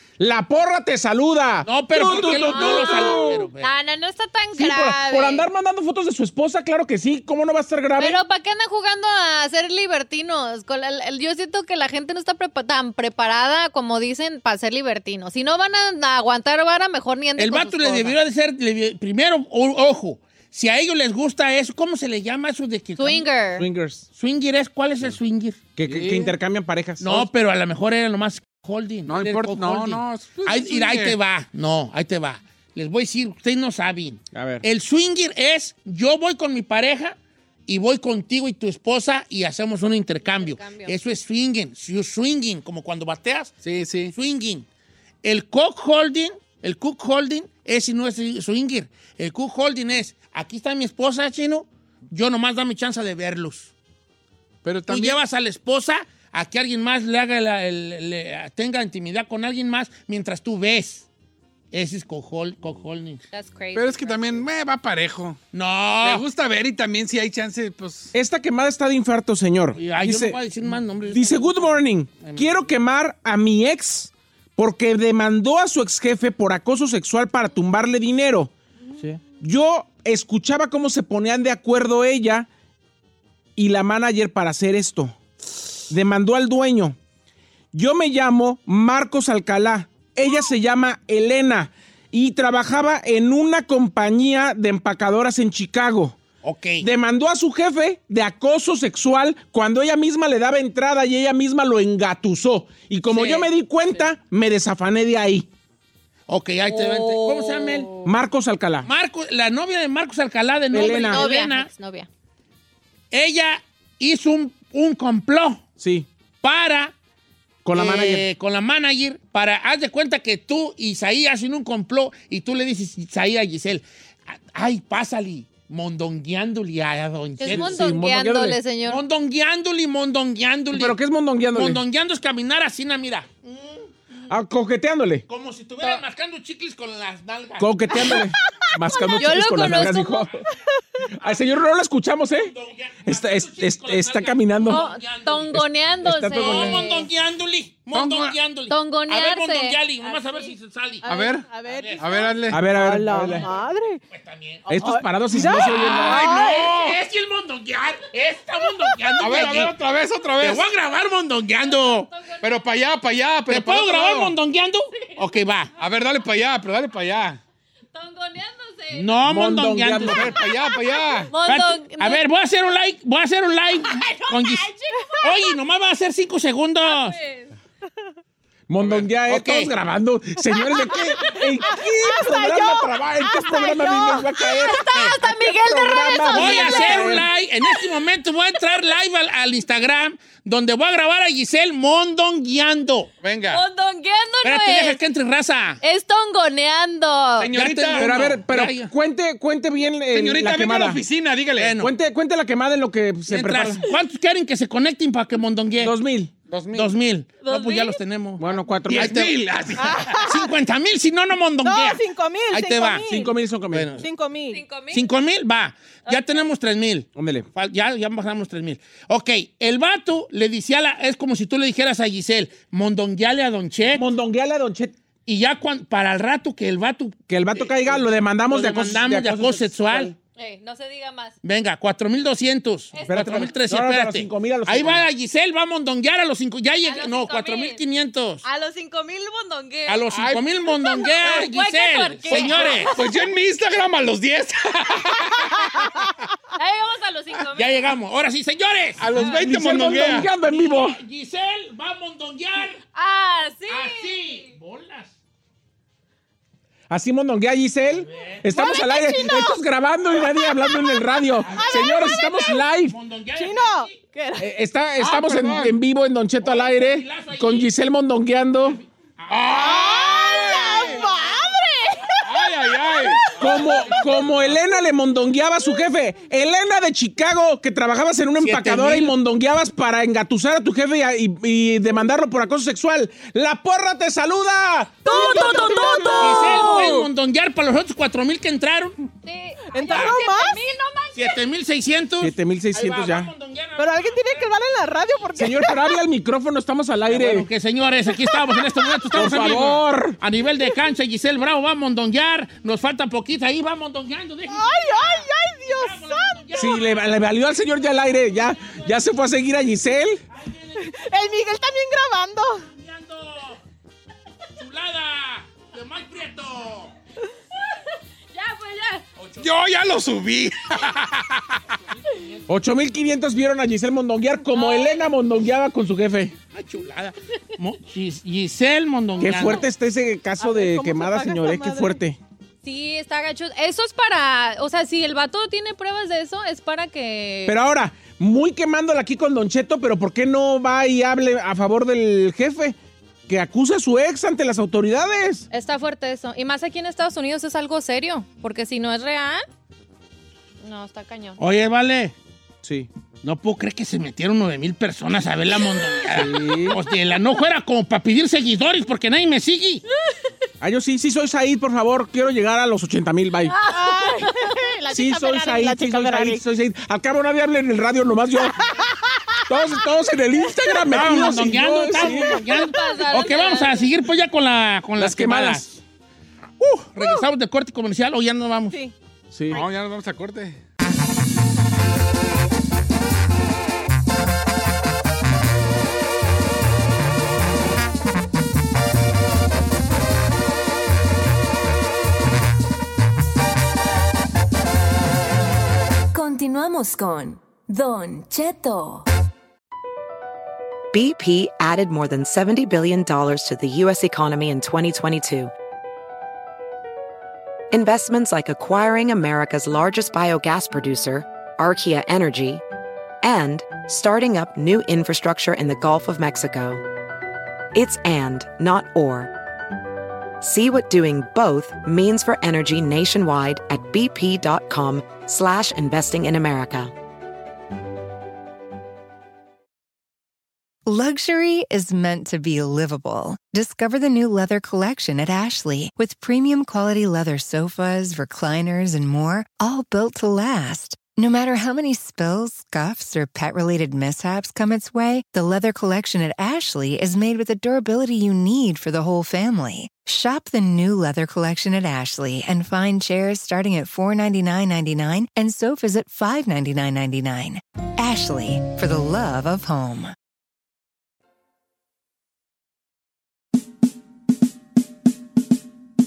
La porra te saluda. No, pero Tú, ¿por qué tú, lo- tú, no lo tú. saludo? Pero, pues. pero- No, no, no está tan Sí, por- grave. por, andar mandando fotos de su esposa, claro que sí. ¿Cómo no va a estar grave? Pero ¿para qué andan jugando a ser libertinos? Con la- el- yo siento que la gente no está prepa- tan preparada como dicen para ser libertinos. Si no van a aguantar vara, mejor ni anden El con vato sus le cosas. debió de ser, le debió- primero, o- ojo, si a ellos les gusta eso, ¿cómo se le llama eso de que... Swinger. Swingers. Swinger es, ¿cuál es el swinger? Que, que- que intercambian parejas. No, pero a lo mejor era nomás holding. No era importa, no, holding. no. Ahí, mira, ahí Swinger. te va, no, ahí te va. Les voy a decir, ustedes no saben. A ver. El swinger es, yo voy con mi pareja y voy contigo y tu esposa y hacemos un intercambio. Intercambio. Eso es swinging, you swinging, como cuando bateas, Sí, sí. swinging. El cook holding, el cook holding es si no es swinger. El cook holding es, aquí está mi esposa, chino, yo nomás dame chance de verlos. Pero Tú también. llevas a la esposa a que alguien más le haga la- el- le- tenga intimidad con alguien más mientras tú ves. Ese es cohol- coholding. That's crazy. Pero es que también me va parejo. Me No. gusta ver y también si hay chance, pues. Esta quemada está de infarto, señor. Ay, yo Dice- no voy a decir más nombres. Dice, good morning, quiero quemar a mi ex porque demandó a su ex jefe por acoso sexual para tumbarle dinero. Yo escuchaba cómo se ponían de acuerdo ella y la manager para hacer esto. Demandó al dueño. Yo me llamo Marcos Alcalá. Ella se llama Elena y trabajaba en una compañía de empacadoras en Chicago Ok. demandó a su jefe de acoso sexual cuando ella misma le daba entrada y ella misma lo engatusó. Y como Sí, yo me di cuenta, me desafané de ahí. Ok, ahí te va. ¿Cómo se llama él? Oh. Marcos Alcalá. Marcos, la novia de Marcos Alcalá de nombre Elena. novia, Elena, novia. ella hizo un, un complot sí, para con la eh, manager. Con la manager, para, haz de cuenta que tú, Isaí, hacen un complot y tú le dices, Isaí, a Giselle, ay, pásale, mondongueándole a Don Es Cheto". mondongueándole. mondongueándole, señor. Mondongueándole, mondongueándole. ¿Pero qué es mondongueándole? Mondongueando es caminar así, na, mira. Ah, coqueteándole. Como si Ah. estuvieran mascando chicles con las nalgas. Coqueteándole. Mascando Yo lo chiles con las nalgas, conozco dijo. Al señor no lo escuchamos, ¿eh? Mondonguea- Está, mascando es- chicles es- con las está nalgas. caminando. To- Tongoneándose. Está No, tongoneando. mondongueándole, mondongueándole. A ver, Tongonearse. mondongueale, nomás a ver si se sale. A ver, A ver, a ver, hazle. A ver, a ver. a la hazle. madre. Pues también. Estos parados y no se oyen nada. ¡Ay, no! Es el mondonguear. Está mondongueando. A ver, a güey. ver, otra vez, otra Te vez. voy a grabar mondongueando. Pero para allá, para allá. Pero ¿Te para puedo otro grabar lado. mondongueando? Ok, va. A ver, dale para allá, pero dale para allá. Tongoneándose. No, Mondongueando. mondongueando. A ver, para allá, para allá. Mondon- Espérate, A ver, voy a hacer un like. Voy a hacer un like. con Gis- Oye, nomás va a hacer cinco segundos. Mondonguea, eh, Ok. todos grabando. Señores, ¿de qué? ¿En qué programa trabaja? ¿En qué programa niños va a caer? Hasta Miguel de Redes Programa Voy a niños va hacer un caer. like. En este momento voy a entrar live al, al Instagram donde voy a grabar a Giselle mondongueando. Venga. Mondongueando no Espérate, deja es. que entre raza. Es tongoneando. Ya Señorita, te- Pero a ver, pero Ya, ya. cuente, cuente bien el- señorita, la venga a la quemada. oficina, dígale. Bueno. Cuente, cuente la quemada en lo que se Mientras, prepara. ¿Cuántos quieren que se conecten para que mondonguee? Dos mil. Dos mil. Dos mil. No, ¿Dos pues ya mil? los tenemos. Bueno, cuatro Diez mil. mil. 50 mil, si no, no No, mondonguea. cinco mil. Ahí cinco te va. mil. Cinco mil son mil. Bueno. Cinco mil. Cinco mil. 5 mil, va. Ya tenemos 3 mil. Ándale. Fal- Ya, ya bajamos 3 mil. Ok, el vato le decía, a la, es como si tú le dijeras a Giselle, mondongueale a Don Che. Mondongueale a Don Chet. y ya cuan- para el rato que el vato Que el vato caiga, lo demandamos lo de acoso, demandamos de acoso sexual. Ey, no se diga más. Venga, 4200. Espérate, 4300, no, no, no, espérate. los 5,000 a los Ahí 5,000. va Giselle, va a mondonguear a los 5. Ya llega, los no, 5,000. 4500. A los 5000 mondongueos. A los 5000 mondonguea Güey, qué Giselle. porquería. Señores, Pues yo en mi Instagram a los 10. Ahí vamos a los 5000. ya llegamos. Ahora sí, señores. A los 20 Giselle mondonguea. Mondongueando en vivo. Giselle va a mondonguear Ah, sí. así. Bolas. Así mondonguea Giselle. Estamos al aire. Estamos grabando y nadie hablando en el radio. Señores, estamos live. Mondonguear. Chino. ¿qué era? Eh, está- estamos en, Ah, perdón. en vivo en Don Cheto al aire filazo ahí. con Giselle mondongueando. ¡Ay! ¡Ay, ay, ay! Como, como Elena le mondongueaba a su jefe. Elena de Chicago, que trabajabas en una Siete empacadora mil. y mondongueabas para engatusar a tu jefe y a- y, y demandarlo por acoso sexual. ¡La porra te saluda! Giselle puede mondonguear para los otros 4000 que entraron. Sí. ¿Entraron Ay, más? 7000, no manches. ¿7600? 7600 ya. Pero alguien tiene que hablar en la radio porque... Señor, pero hable al micrófono, estamos al Ah, aire. Bueno, que señores, aquí estamos en este momento. Estamos Por en vivo. favor. A nivel de cancha, Giselle Bravo va a mondonguear. Nos falta poquita ahí, va mondongueando. dejen- ¡Ay, ay, ay, Dios Vámonos, santo! Sí, le, le valió al señor ya al aire, ya, ya se fue a seguir a Giselle. El Miguel también grabando. mondongueando. ¡Chulada! ¡De Mike Prieto! Ya, pues ya. Yo ya lo subí. 8500 vieron a Giselle mondonguear como Elena mondongueaba con su jefe. ¡Ay, Ah, chulada! Mo- Gis- Giselle Qué mondongueando. fuerte está ese A caso ver, de ¿cómo se quemada, paga esa señor, eh, qué madre? fuerte. Sí, está gacho. Eso es para. O sea, si el vato tiene pruebas de eso, es para que. Pero ahora, muy quemándola aquí con Don Cheto, pero ¿por qué no va y hable a favor del jefe que acusa a su ex ante las autoridades? Está fuerte eso. Y más aquí en Estados Unidos es algo serio. Porque si no es real. No, está cañón. Oye, vale. Sí. No puedo creer que se metieron 9 mil personas a ver la mondongueada. Sí. Pues el enojo era como para pedir seguidores porque nadie me sigue. Ah, yo sí, sí soy Said, por favor, quiero llegar a los 80 mil, bye. Ah, sí, soy Said, sí, soy Said, soy Said. Al cabo nadie habla en el radio, nomás yo. todos, todos en el Instagram Estábamos metidos. y mondongueando, yo, estábamos sí. mondongueando. Pasaron Ok, de vamos a lanza. seguir pues ya con, la, con las, Las quemadas. quemadas. Uh, ¿Regresamos de corte comercial o ya no vamos? Sí. Sí. No, ya nos vamos a corte. Continuamos con Don Cheto. BP added more than $70 billion to the U.S. economy in 2022. Investments like acquiring America's largest biogas producer, Archaea Energy, and starting up new infrastructure in the Gulf of Mexico. It's and, not or. See what doing both means for energy nationwide at bp.com slash investing in America. Luxury is meant to be livable. Discover the new leather collection at Ashley with premium quality leather sofas, recliners, and more, all built to last. No matter how many spills, scuffs, or pet related mishaps come its way, the leather collection at Ashley is made with the durability you need for the whole family. Shop the new leather collection at Ashley and find chairs starting at $499.99 and sofas at $599.99. Ashley, for the love of home.